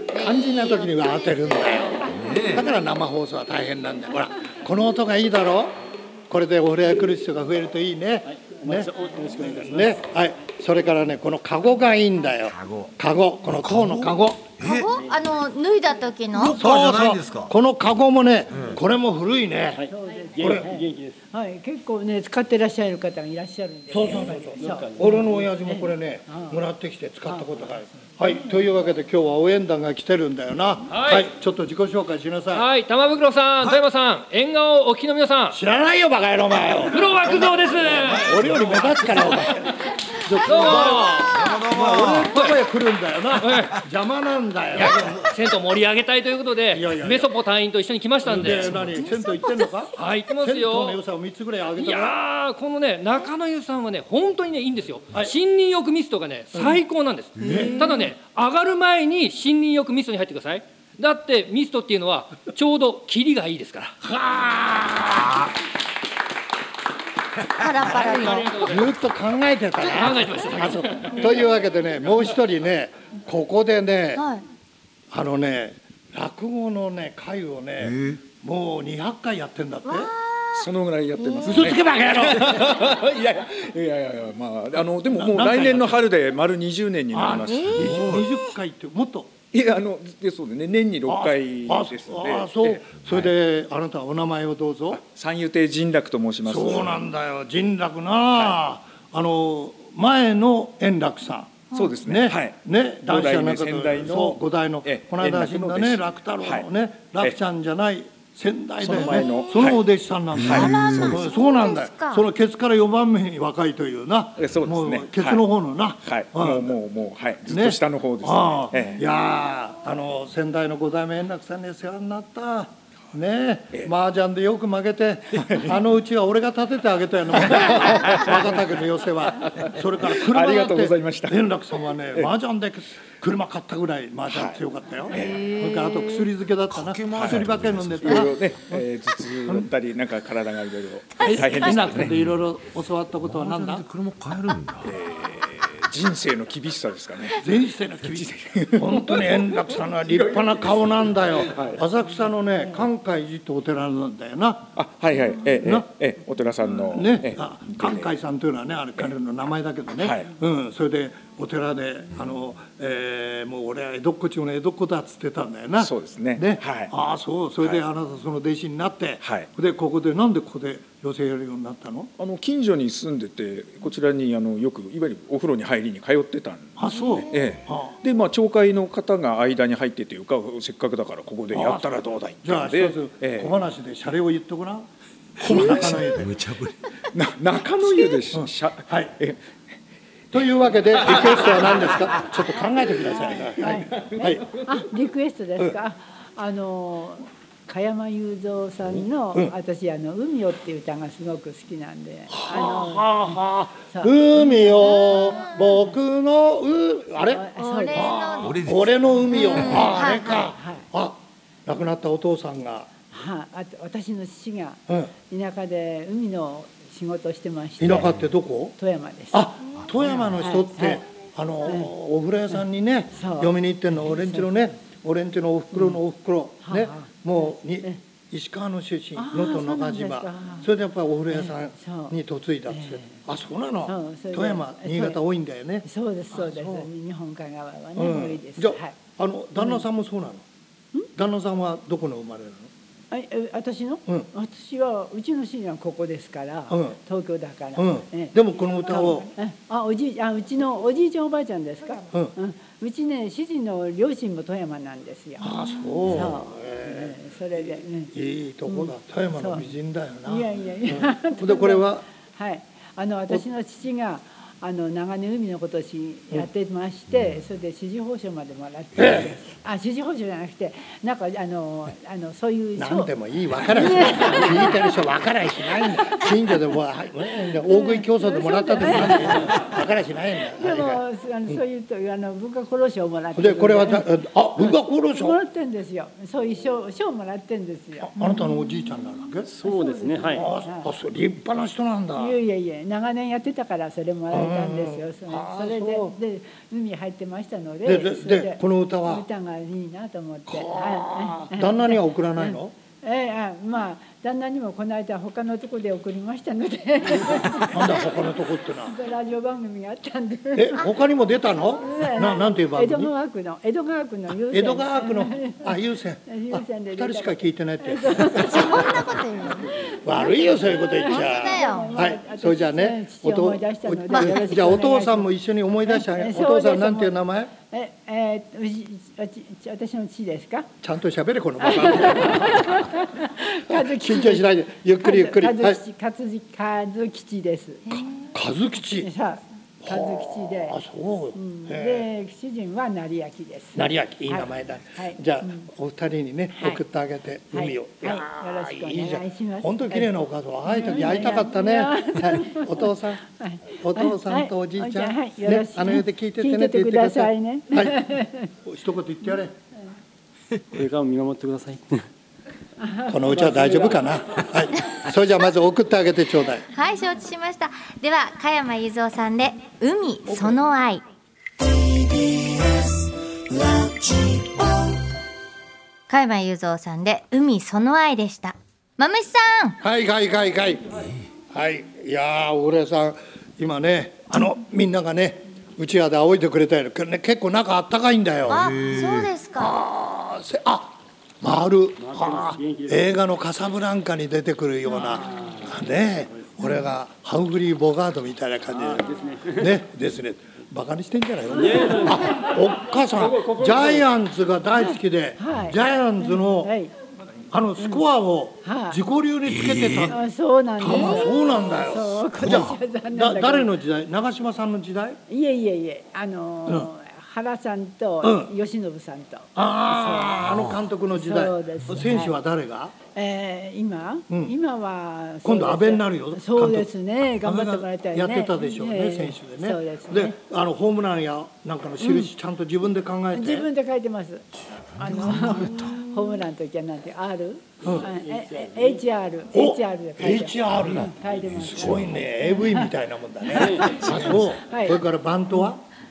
い。肝心な時には当てるんだよ。だから生放送は大変なんだよ。ほら、この音がいいだろこれでお触れ来る人が増えるといいね。お待ちしておよろしくお願いいたします。ね、はい。それからね、このカゴがいいんだよ。カゴ。このこうのカゴ。カゴあの脱いだ時の。カゴじゃないんですかこのカゴもね、これも古いはね。い。元気元気です。はい、結構ね使ってらっしゃる方がいらっしゃるんでそうそうそうそう。そう俺の親父もこれね、もらってきて使ったことがある。はい、というわけで今日は応援団が来てるんだよな。はいはい、ちょっと自己紹介しなさい。はい、玉袋さん、富山さん、縁側をお聞きの皆さん、知らないよバカ野郎お前よ。黒枠蔵です。俺より目立つからお前。どうも。俺のとこへ来るんだよな。邪魔なんだよ。銭湯盛り上げたいということでいやいや、メソポ隊員と一緒に来ましたんでで。何銭湯行ってんのか。はい、行ってます銭湯の良よ。さを三つぐらいあげいたら。やーこのね中野湯さんはね本当にねいいんですよ、はい森林浴ミストがね最高なんです、ただね上がる前に森林浴ミストに入ってくださいだってミストっていうのはちょうど霧がいいですからパラパラと。ずっと考えてたな。考えてましたあそうというわけでね、もう一人ね、ここでね、はい。あのね、落語のね会をね、もう200回やってんだって。そのぐらいやってます、嘘つけばか野郎 いやいやいやいやいやまああのでももう来年の春で丸20年になりました20回ってもっといやあのでそうでね年に6あ回ですのでああそう、えそれで、あなたお名前をどうぞ三遊亭仁楽と申しますそうなんだよ人楽な、あの前の円楽さそうですんねねはいね五男子代は目なんかと先代のそう五代のええこの間死んだね円楽楽太の弟子郎のね、はい楽ちゃんじゃない先代だよその前ねのそのお弟子さんなんだ、はいあらそうまあそうなんだそうでよすかそのケツから4番目に若いというなえそうですねもうケツの方のな、はい、うんもうもうもうはいずっと下の方ですねああええいやーあの先代の五代目円楽さんに世話になった。ねえ麻雀でよく負け てあのうちは俺が建ててあげたようなもんね若竹の寄せはそれから車だってありがとうございました円楽さんはね麻雀で車買ったぐらい麻雀強かったよ、それからあと薬漬けだったなかけ麻薬雀ばっかり飲んでたいろないろね、えー頭痛だったりなんか体がいろいろ大変で円した楽さんねでいろいろ教わったことは何だ車買えるんだ。人生の厳しさですかね前世の厳し い本当に円楽さんは立派な顔なんだよ、浅草のね寛海寺ってお寺なんだよなあはいはいえーえなーえーお寺さんのえね、ーあ寛海さんというのはねあれ彼の名前だけどね、はいうん、それでお寺であの、えーもう俺は江戸っ子中の江戸っ子だっつってたんだよなそうですねはいああそうそれであなたその弟子になって、はいでここでなんでここで寄せやるようになったのあの近所に住んでてこちらにあのよくいわゆるお風呂に入りに通ってたんあそう、ええあでまあ町会の方が間に入ってというかせっかくだからここでやったらどうだいってじゃあいう一のでつええ小話でシャレを言っとくな小話の家で無茶ぶり。な中野湯でししゃ、はいえというわけでリクエストは何ですかちょっと考えてくださいはい、はいあリクエストですか、あの加山雄三さんの、私あの海よっていう歌がすごく好きなんで、あ海よ僕のうあれのあそう俺俺のです です。俺の海よああはいれかはいあ亡くなったお父さんがはいあと私の父がうん田舎で海の仕事をしてまして田舎ってどこ富山ですあ富山の人っはていあのはいお風呂屋さんにねそう読みに行ってんの俺んちのね俺んちのおふくろのおふくろうんねはあはもうにえ石川の出身あー能登そうな中んですか島それでやっぱりお風呂屋さええそんうに嫁いだっつってええあそうなそうのそれで富山え新潟多いんだよねそうですそうであすそう日本海側はね、う多いんですじゃはいああの旦那さんもそうなの旦那さんはどこの生まれなのあえ私の、うん私はうちの主人はここですから、うん東京だから、うんええでもこの歌をええあおじいあうちのおじいちゃんおばあちゃんですか、うんうんうちね主人の両親も富山なんですよあそうそう、えええそれで、ねえいいとこだ、富山の美人だよな。いやいやいや、うんでこれははい、あの私の父があの長年海のことをしやってまして、それで支持報奨までもらって、あ支持報奨じゃなくてなんかあのあのそういう賞何でもいい分からんし聞いてる人分からんしないんだ近所でもはい大食い競争でもらった時なんて分からんしないんだでも、はあのそういうとあの文化功労賞をもらっいてでこれはだもあ僕が殺しらょってんですよ。そういう賞賞もらってんですよ。あなたのおじいちゃんなんだっけそうですねはいああそう立派な人なんだいやいやいや長年やってたからそれもらえたんですよ。そあのーそれそでで海入ってましたのでででそれでこの歌は歌がいいなと思って。あはい 旦那には送らないのええあまあ旦那にもこの間他のとこで送りましたので なんだ他のとこってのはラジオ番組があったんで。え他にも出たのななんていう番江戸組川区の江戸川区の有線江戸川区のあ優先優あ先で二出た人しか聞いてないってそんなこと言うの悪いよそういうこと言っち本当だゃよはいそれじゃあね父を思い出したのでよろしくお願いしますじゃあお父さんも一緒に思い出してあげおえそ父うさでんすなんていう名前 え、えーうじうちうち私の父ですか。ちゃんと喋れこのバカ緊張しないでゆっくりゆっくりは和い和吉、和吉、和吉です。和吉さあ、和吉であ。そううんへで、主人は成明です。え成明いい名前だはいじゃあうんお二人にねはい送ってあげてはい海をはいよろしくお願いじゃんします本当に綺麗なお母さんああいう時会いたかったね いやはいお父さんはいお父さんとおじいちゃん、はいはいよろしくあの世で聞いててね聞いててくださいねって言ってくださいはい、一言言ってやれ。これからも見守ってくださいこのうちは大丈夫かな。はい、それじゃあまず送ってあげてちょうだい。はい承知しましたでは加山雄三さんで「海その愛」加山雄三さんで「海その愛」でしたまむしさんはいはいはいはい。はい、いやー、小倉さん、今ね、あのみんながね、うちわで仰いでくれたよ。これね結構中あったかいんだよ。あそうですかあせあ回るあ映画の「カサブランカ」に出てくるようなね俺がハンフリー・ボガードみたいな感じでねですねバカにしてんじゃないのあおっかさんジャイアンツが大好きではいジャイアンツのはい。あのスコアをはい自己流につけてたあ、そうなんでたす。まそうなんだそうよ今年じゃは残念だけあどだ誰の時代長嶋さんの時代いえいえいえ、あのー原さんと吉信さんと、あああの監督の時代そうです選手は誰がえー今、今は今度そうです安倍になるよそうですね監督頑張ってもらいたいね安倍がやってたでしょうね、ええ選手でねそうですねあのホームランやなんかの印、ちゃんと自分で考えて自分で書いてます。あの ホームランの時はなんて R、あええ HR、お HR で書いて HR だます。書いてます。すごいね AV みたいなもんだ ねあそう、はいそれからバントは